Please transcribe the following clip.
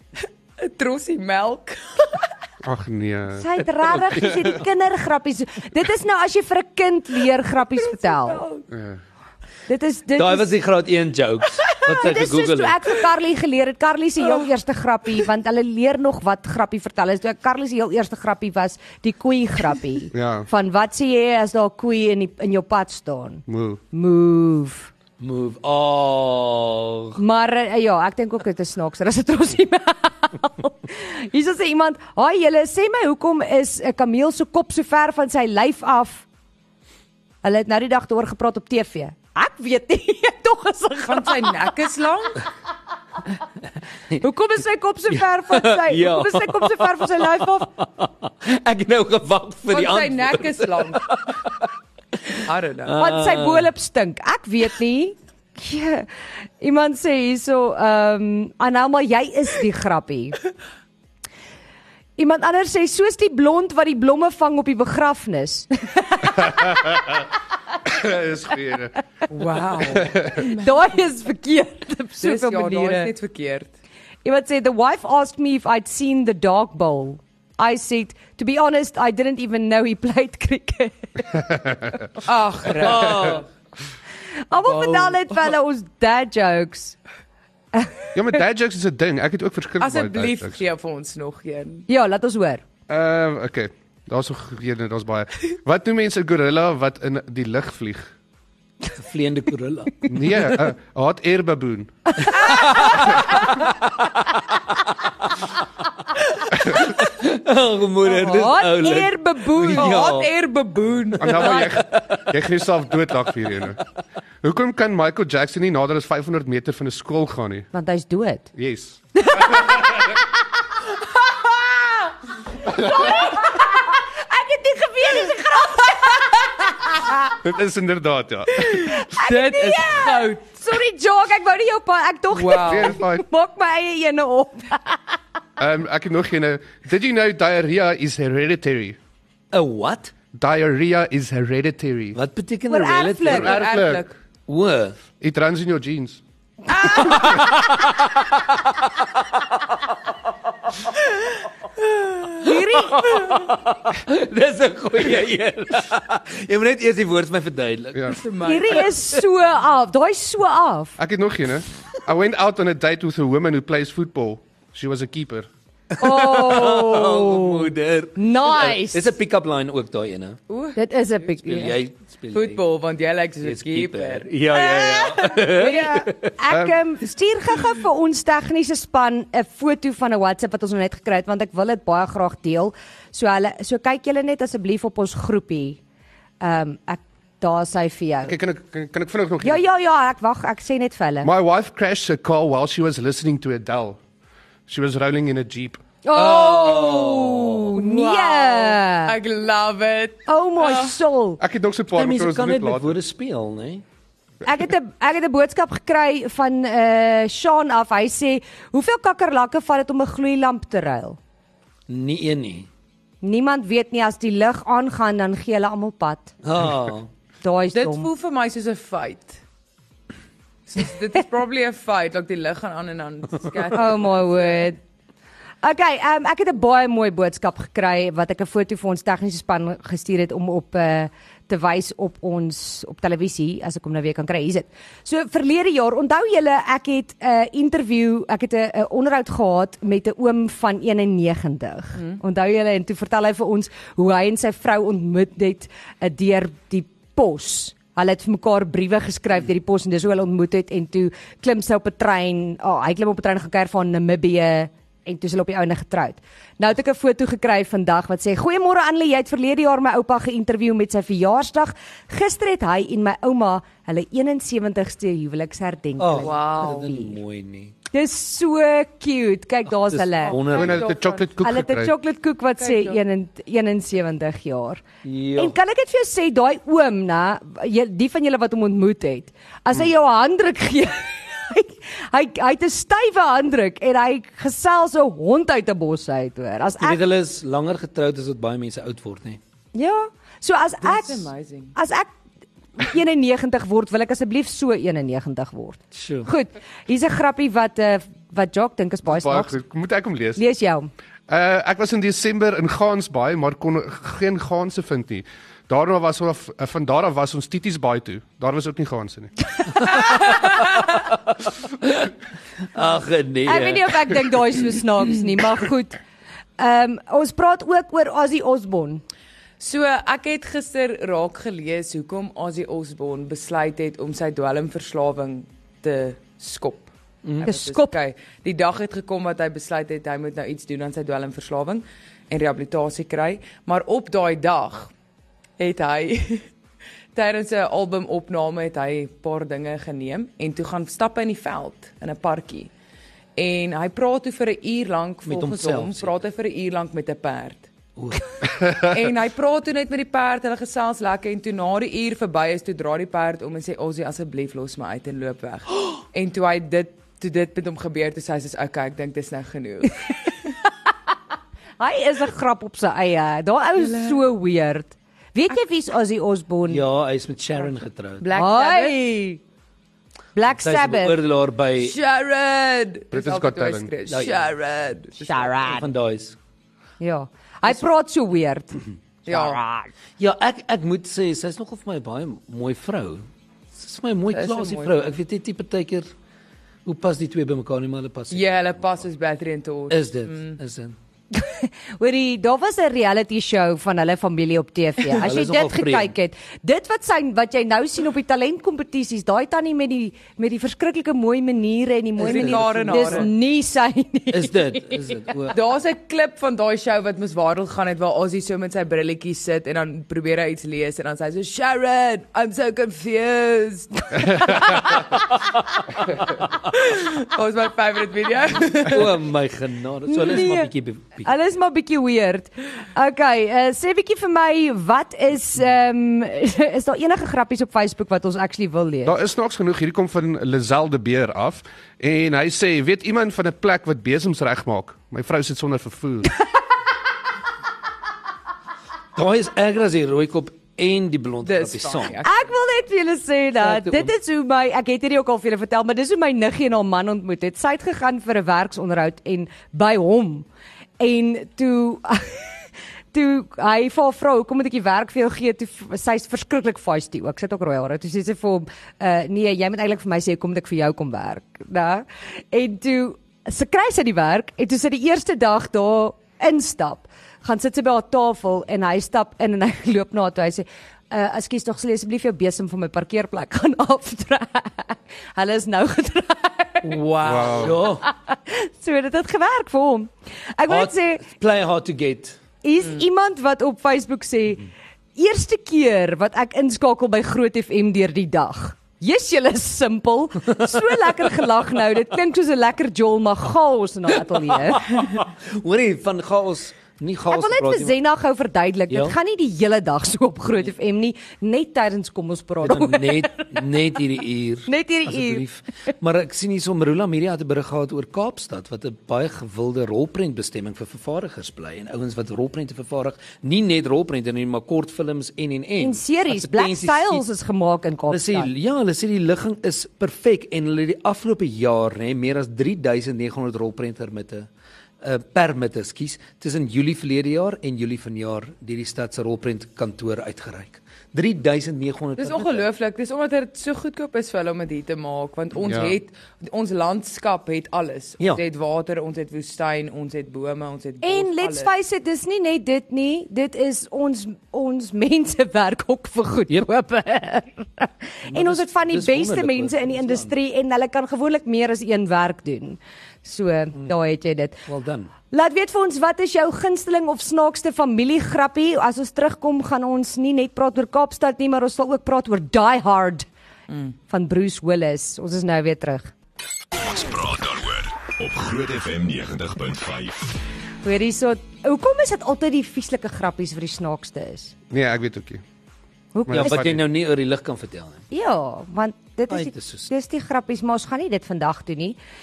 'n Trossie melk. Ag nee. Sy het regtig gesê die kindergrappies. Dit is nou as jy vir 'n kind leer grappies vertel. Ja. Dit is dit. Daai is- was die graad 1 jokes wat sy Dit is soos gegoogel toe het. ek vir Carly geleer het. Carly se heel eerste grappie want hulle leer nog wat grappie vertel is. Toe ek Carly se heel eerste grappie was die koei grappie. Ja. Van wat sê jy as daar 'n koei in die, in jou pad staan? Moe. Move. Move. Oh. Maar eh, ja, ek dink ook dit is snaaks. Daar is 'n trosie. Hier sê iemand, "Haai julle, sê my hoekom is 'n kameel so kop so ver van sy lyf af?" Hulle het nou die dag daaroor gepraat op TV. Ek weet nie, tog is 'n Van grap. sy nek is lank. Hoekom is sy kop so ver van sy? Ja. Hoekom is sy kop so ver van sy lyf af? Ek het nou gewag vir Van die sy antwoord. nek is Ah. lank. I don't know. Want sy boelop stink. Ek weet nie. Ja. Iemand sê hierso, ehm, um, Anelma, jy is die grappie. Iemand anders sê soos die blond wat die blomme vang op die begrafnis. Dis goeie. Wow. Daai is verkeerd op Dis ja, soveel daai is maniere. net verkeerd. Iemand sê the wife asked me if I'd seen the dark bowl. I said, to be honest, I didn't even know he played cricket. Ag, reg. Almal vertel net vir hulle ons dad jokes. Ja, maar dad jokes is 'n ding. Ek het ook verskriklik baie dad asseblief jokes. gee vir ons nog een. Ja, laat ons hoor. Ehm, okay. Daar's nog hierne, daar's baie. Wat noem mense 'n gorilla wat in die lug vlieg? Gevleende gorilla. Nee, 'n hot air baboon. Ag moeder, dis Wat oulik. eer beboer. Ja. Wat eer baboon. En nou maar jy jy gaan jouself doodlag vir hierne. Hoekom kan Michael Jackson nie nader as 500 meter van 'n skool gaan nie? Want hy's dood. Yes. Ek het nie geweet dis 'n grap. Dit is inderdaad ja. Dit is Goud. Sorry joke, ek wou nie jou pa, ek tog Wow. Weer fyn. maak my eie ene op. Ehm ek het nog hierne. Did you know diarrhea is hereditary? 'n what? Diarrhea is hereditary. Wat beteken 'n Oor erflik. relative? Erflik. O. It runs in your genes. Hierdie Dis 'n goeie een. jy moet net eers die woord vir my verduidelik. Ja. hierdie is so af. Daai is so af. Ek het nog een. hè. I went out on a date with a woman who plays football. She was a keeper. Oh, moeder. nice. Dis 'n pick-up line ook daai ene. Dit is 'n Speel bietjie. jy speel jy- Voetbal want jy lyk soos 'n jy's keeper. Ja ja ja. Ek um, stuur gou-gou vir ons tegniese span 'n foto van 'n WhatsApp wat ons nou net gekry het want ek wil dit baie graag deel. So hulle so kyk julle net asseblief op ons groepie. Ehm um, ek daar sy vir jou. Kyk, kan ek kan, kan ek vinnig nog Ja ja ja, ek wag, ek sê net vir hulle. My wife crashed her car while she was listening to Adele. She was rolling in a Jeep. Oh, nee. Ek love it. Oh my Ah. soul. Ek het nog so 'n paar Party maar mense ons kan doen net dit met later. woorde speel, né? Ek het 'n ek het 'n boodskap gekry van eh uh, Sean af. Hy sê, "Hoeveel kakkerlakke vat dit om 'n gloeilamp te ruil?" Nie een nie. Niemand weet nie as die lig aangaan dan gee hulle almal pad. Ah. Daai is Dit dom. voel vir my soos 'n fight. Soos dit is probably 'n fight, like die lig gaan aan en aan skat. Oh my word. Okay, um, ek het 'n baie mooi boodskap gekry wat ek 'n foto vir ons tegniese span gestuur het om op uh, te wys op ons op televisie as ek hom nou weer kan kry. Hier's dit. So verlede jaar, onthou julle, ek het 'n uh, onderhoud, ek het 'n uh, onderhoud gehad met 'n oom van 91. Mm. Onthou julle en toe vertel hy vir ons hoe hy en sy vrou ontmoet het uh, deur die pos. Hulle het vir mekaar briewe geskryf deur die pos en dis hoe hulle ontmoet het en toe klim sy op 'n trein. Oh, hy klim op 'n trein gekeer van Namibië en toe is hulle op die ouene getroud. Nou het ek 'n foto gekry vandag wat sê: "Goeiemôre Annelie, jy het verlede jaar my oupa geïnterview met sy verjaarsdag. Gister het hy en my ouma hulle 71ste huweliksherdenking." Oh, Wow. Dit is mooi nie. Dis so cute. Kyk, daar's Dis hulle. Hulle Wonder. het 'n chocolate koek Hulle het 'n gekry. chocolate koek wat sê Kyk, ja. 1 71 jaar. Ja. En kan ek dit vir jou sê daai oom nè, jy- die van julle wat hom ontmoet het, as Hmm. hy jou 'n handdruk gee, hy hy hy het 'n stywe handdruk en hy gesels so hond uit 'n bos uit hoor. As Jy weet ek hulle is langer getroud as wat baie mense oud word, né? ja, so as ek amazing. as ek 91 word, wil ek asseblief so 91 word. Sjoe. Goed, hier's 'n grappie wat eh, wat Jock dink is baie Baie snaaks. goed. Moet ek hom lees? Lees jy hom? Uh ek was in Desember in Gaansbaai, maar kon geen gaanse vind nie. Daarna was ons uh, van daar af was ons Titiesbaai toe. Daar was ook nie gaanse nie. Ag nee. Ek weet nie of ek dink daai is so snaaks nie, maar goed. Ehm um, ons praat ook oor Ozzy Osbourne. So ek het gister raak gelees hoekom Ozzy Osbourne besluit het om sy dwelmverslawing te skop. Mhm. Mm. Ja, Te skop. Okay, die dag het gekom wat hy besluit het hy moet nou iets doen aan sy dwelmverslawing en rehabilitasie kry, maar op daai dag het hy tydens 'n albumopname het hy 'n paar dinge geneem en toe gaan stap hy in die veld in 'n parkie. En hy praat toe vir 'n uur lank Met volgens homself, hom, seker. praat hy vir 'n uur lank met 'n perd. en hy praat toe net met die perd, hulle gesels lekker en toe na die uur verby is, toe draai die perd om en sê Ozzy asseblief los my uit en loop weg. en toe hy dit toe dit met hom gebeur, toe sê hy soos okay, ek dink dis nou genoeg. Hy is 'n grap op sy eie. Daai ou is so weird. Weet jy wie's Ozzy Osbourne? Ja, hy is met Sharon getroud. Black Sabbath. Hi. Black Sy is 'n Sabbath. beoordelaar by Sharon. Britain's Dis Got altyd hoe hy Talent. skree, Ja, ja. Sharon. Sharon. van daai's. Ja. Hy praat so weird. Ja. Ja, ek ek moet sê sy's nogal vir my 'n baie mooi vrou. Sy's vir my 'n mooi Sy is 'n klasie mooi vrou. Ek weet net nie partykeer hoe pas die twee bymekaar nie, maar hulle pas. Ja, hulle pas soos battery en tot. Is dit? Is dit? Hoorie, daar was 'n reality show van hulle familie op TV. As jy Hulle is nogal dit gekyk het, dit wat sy wat jy nou sien op die talentkompetisies, daai tannie met die met die verskriklike mooi maniere en die mooi die maniere, kare en dis hare. nie sy nie. Is dit? Is dit? O, Daar's 'n klip van daai show wat Ms Wardel gaan het waar Ozzy so met sy brilletjie sit en dan probeer hy iets lees en dan sê hy so Sharon, I'm so confused. Dit was my favorite video. o my genade. So hulle is maar Nee. bietjie bietjie. Hulle is maar bietjie weird. Okay, uh, sê bietjie vir my, wat is ehm um, is daar enige grappies op Facebook wat ons actually wil lees? Daar is snaaks genoeg, hierdie kom van Lazelle de Beer af en hy sê, weet iemand van 'n plek wat besems regmaak? My vrou sit sonder vervoer. Daai is erger as die rooikop en die blonde Dis op die waar, son. ja. Ek wil net vir julle sê dat Sterkte, dit oom. is hoe my ek het hierdie ook al vir julle vertel, maar dis hoe my niggie en haar man ontmoet het. Sy het gegaan vir 'n werksonderhoud en by hom en toe toe hy vir haar vra hoekom moet ek die werk vir jou gee? Toe v- sy's verskriklik feisty ook. Sy het ook rooi hare. Toe sê sy vir hom, "Uh nee, jy moet eintlik vir my sê hoekom moet ek vir jou kom werk." Da. En toe sy kry sy die werk en toe sy die eerste dag daar instap, gaan sit sy by haar tafel en hy stap in en hy loop na haar toe. Hy sê, Uh, ekskuus tog sal jy asseblief jou besem van my parkeerplek gaan aftrek. Hulle is nou getrek. Wow. Ja, So dit het gewerk vir hom. Ek wil net hard, sê play hard to get. Is Mm. iemand wat op Facebook sê eerste keer wat ek inskakel by Groot FM deur die dag. Jesus, julle is simpel. So lekker gelag nou. Dit klink soos 'n lekker jol maar chaos in haar ateljee. Hoorie van chaos, nie Ek chaos wil net praat vir nie, Zena gou verduidelik, Ja. Nee. dit gaan nie die hele dag so op Groot FM nie, net tydens kom ons praat. maar oor. Net net hierdie uur. Net hierdie uur. uur. Maar ek sien hierso Marula Media het 'n berig gehad oor Kaapstad wat 'n baie gewilde rolprentbestemming vir vervaardigers bly en ouens wat rolprente vervaardig, nie net rolprente nie, maar kortfilms en en en. En series Black Advertensies, Styles is gemaak in Hulle sê Kaapstad. ja, hulle sê die ligging is perfek en hulle het die afgelope jaar nê meer as 3900 rolprentermitte uh, permitte, skus, tussen Julie verlede jaar en Julie vanjaar deur die stad se rolprentkantoor uitgereik. 3900. Dis permitte. ongelooflik. Dis omdat dit so goedkoop is vir hulle om dit hier te maak want ons Ja. ja. het ons landskap het alles. Ons Ja. ja. het water, ons het woestyn, ons het bome, ons het bos, En let's alles. face it, dis nie net dit nie, dit is ons ons mense werk ook vir goed. Jep. en ons Ja, dis- het van die dis beste wonderlik mense wat in die ons industrie en hulle kan gewoonlik meer as een werk doen. So, Hmm. daar het jy dit. Well done. Laat weet vir ons wat is jou gunsteling of snaakste familiegrappie? As ons terugkom gaan ons nie net praat oor Kaapstad nie, maar ons sal ook praat oor Die Hard Hmm. van Bruce Willis. Ons is nou weer terug. Ons praat daaroor op Groot FM 90.5. Hoor hierso, hoekom is dit altyd die vieslike grappies vir die snaakste is? Nee, ek weet ookie. Hoekom? Ja, Maar- is, wat jy nou nie oor die lig kan vertel nie. ja want dit Ai, is die, dis so- dis die grappies, maar ons gaan nie dit vandag doen nie.